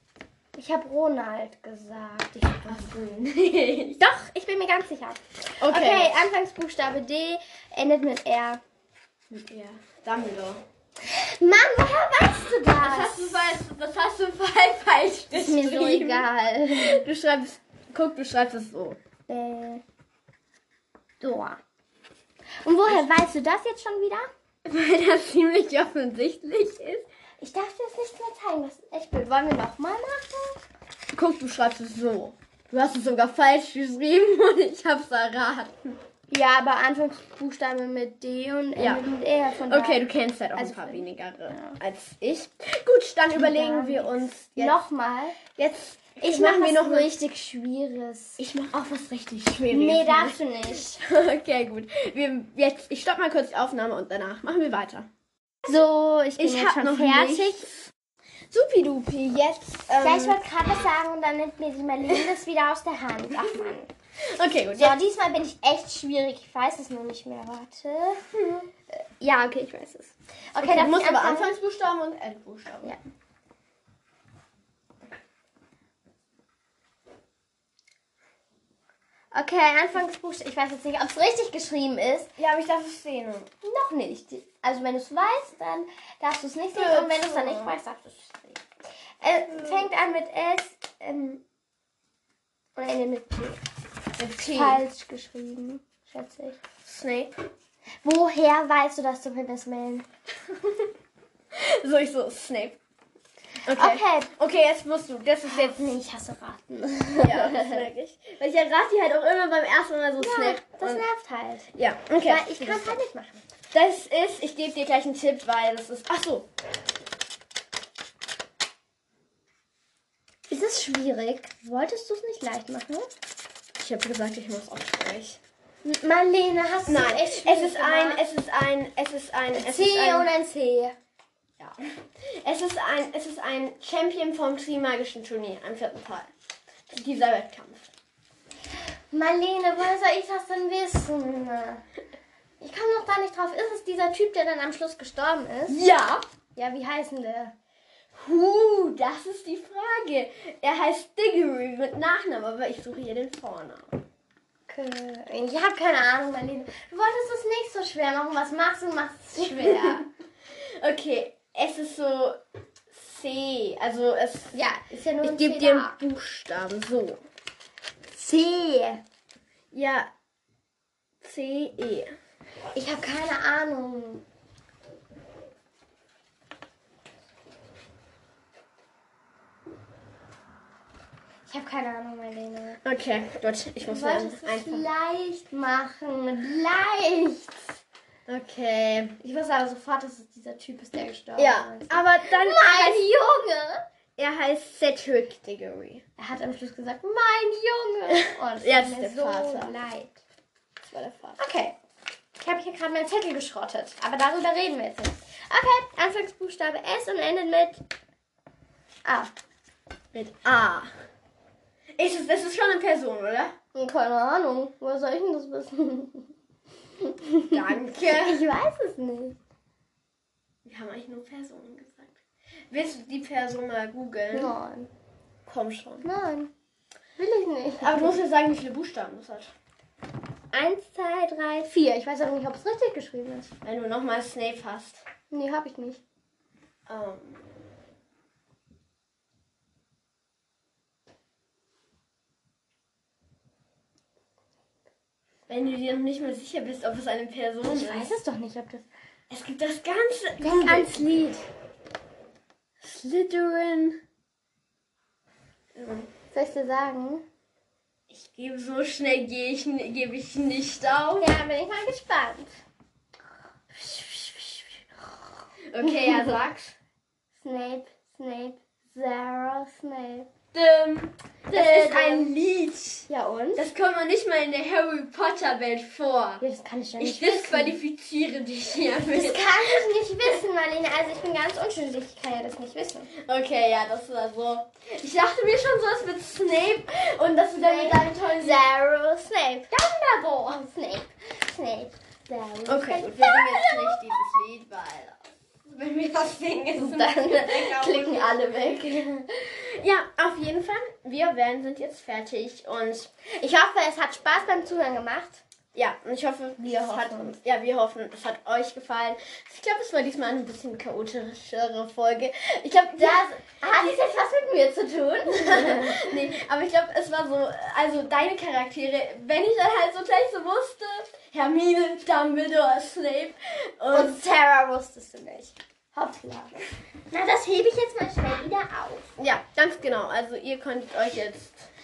Ich habe Ronald gesagt. Ich okay. Doch, ich bin mir ganz sicher. Okay, Anfangsbuchstabe D endet mit R. Ja, Dumbledore. Mann, woher weißt du das? Was hast du falsch, was hast du falsch, ist mir so egal. Du schreibst, guck, du schreibst es so. Äh, Dor. Und woher weißt du das jetzt schon wieder? Weil das ziemlich offensichtlich ist. Ich darf dir das nicht mehr zeigen. Das ist echt blöd. Wollen wir nochmal machen? Guck, du schreibst es so. Du hast es sogar falsch geschrieben und ich hab's erraten. Ja, aber Anfangsbuchstabe mit D und Ja. endet mit R. Von Okay, du kennst halt auch Also ein paar weniger als ich. Gut, dann überlegen gar wir uns jetzt. Nochmal. Jetzt Ich machen mache wir noch noch richtig Schwieriges. Ich mach auch was richtig Schwieriges. Nee, darfst du nicht. Okay, gut. Wir, jetzt, ich stopp mal kurz die Aufnahme und danach machen wir weiter. So, ich bin Ich jetzt schon noch fertig. nichts. Supidupi, jetzt. Ähm, Ja, ich wollte gerade was sagen und dann nimmt mir die Marlene das wieder aus der Hand. Ach Mann. okay, gut. So, Jetzt, diesmal bin ich echt schwierig. Ich weiß es nur nicht mehr. Warte. Äh, Ja, okay, ich weiß es. Okay, okay, musst ich aber? Anfangsbuchstaben und Endbuchstaben. Ja. Okay, Anfangsbuchstabe. Ich weiß jetzt nicht, ob es richtig geschrieben ist. Ja, aber ich darf es sehen. Noch nicht. Also wenn du es weißt, dann darfst du es nicht sehen. Und wenn du es dann nicht weißt, darfst du es sehen. Äh, fängt an mit S ähm, und endet mit T. Mit T. Falsch geschrieben, schätze ich. Snape. Woher weißt du das zumindest, Meln? So, ich so, Snape. Okay. Okay. Okay, jetzt musst du. Das ist jetzt. Nee, ich hasse Raten. Ja, das merke ich. Weil ich errate die halt auch immer beim ersten Mal so Snape. das und, nervt halt. ja, okay. Weil ich kann es halt nicht machen. Das ist, ich gebe dir gleich einen Tipp, weil das ist. Ach so. Ist es schwierig? Wolltest du es nicht leicht machen? Ich habe gesagt, ich muss auch schwierig. Marlene, hast du Nein, es ist ein, gemacht? es ist ein, es ist ein, es C ist ein, und ein C. ja. Es ist ein, es ist ein Champion vom Trimagischen Turnier, am vierten Teil. Dieser Wettkampf. Marlene, woher soll ich das denn wissen? Ich komme noch da nicht drauf. Ist es dieser Typ, der dann am Schluss gestorben ist? Ja. Ja, wie heißt denn der? Huh, das ist die Frage. Er heißt Diggory mit Nachnamen, aber ich suche hier den Vornamen. Okay. Ich habe keine Ahnung, Marlene. Du wolltest es nicht so schwer machen. Was machst du? Machst es schwer. Okay, es ist so C. Also es. ja, ist ja nur Ich ein gebe dir einen Buchstaben. So. C. Ja. C, E. Ich habe keine Ahnung. Ich habe keine Ahnung, Marlene. Okay, gut. Ich muss Du wolltest es einfach. leicht machen. Leicht. Okay. Ich wusste aber sofort, dass es dieser Typ ist, der gestorben Ja, ist. aber dann. Mein Junge! Er heißt Cedric Diggory. Er hat am Schluss gesagt, mein Junge! Oh, das Ja, tut das mir ist so der Vater. leid. Das war der Vater. Okay. Ich habe hier gerade meinen Zettel geschrottet. Aber darüber reden wir jetzt nicht. Okay, Anfangsbuchstabe S und endet mit A. Mit A. Ist es, das ist schon eine Person, oder? Keine Ahnung. Woher soll ich denn das wissen? Danke. Ich weiß es nicht. Wir haben eigentlich nur Personen gesagt. Willst du die Person mal googeln? Nein. Komm schon. Nein. Will ich nicht. Aber du musst mir sagen, wie viele Buchstaben es hat. Eins, zwei, drei, vier. Ich weiß auch nicht, ob es richtig geschrieben ist. Wenn du nochmal Snape hast. Nee, hab ich nicht. Ähm. Wenn du dir noch nicht mehr sicher bist, ob es eine Person Ich ist. weiß es doch nicht, ob das. Es gibt das ganze. Das ganze Lied. Slytherin. Soll ich dir sagen? Ich gebe so schnell, gehe ich, gebe ich nicht auf. Ja, bin ich mal gespannt. Okay, ja, sag's. Snape, Snape, Sarah, Snape. Dim. Das ist Dim. ein Lied. Ja und? Das kommt man nicht mal in der Harry Potter Welt vor. Ja, das kann ich ja Ich nicht wissen. disqualifiziere dich hiermit. Das kann ich nicht wissen, Marlene. Also ich bin ganz unschuldig. Ich kann ja das nicht wissen. Okay, ja, das war so. Ich dachte mir schon sowas mit Snape und dass du dann mit deinem tollen Sarah, Snape. Dumbledore. Snape, Snape, Sarah. Okay, gut, wir singen jetzt nicht dieses Lied, weil wenn wir das singen, ist Dann klicken alle weg. Ja, auf jeden Fall. Wir werden sind jetzt fertig und Ich hoffe, es hat Spaß beim Zuhören gemacht. ja, und ich hoffe, Wir es hat uns, ja, wir hoffen, es hat euch gefallen. Ich glaube, es war diesmal eine bisschen chaotischere Folge. Ich glaube, Das das hat jetzt was mit mir zu tun. nee, aber ich glaube, es war so, also deine Charaktere, wenn ich dann halt so gleich so wusste, Hermine, Dumbledore, Snape und, Und Sarah wusstest du nicht. Hoppla. Na, das hebe ich jetzt mal schnell wieder auf. ja, ganz genau. Also ihr konntet euch jetzt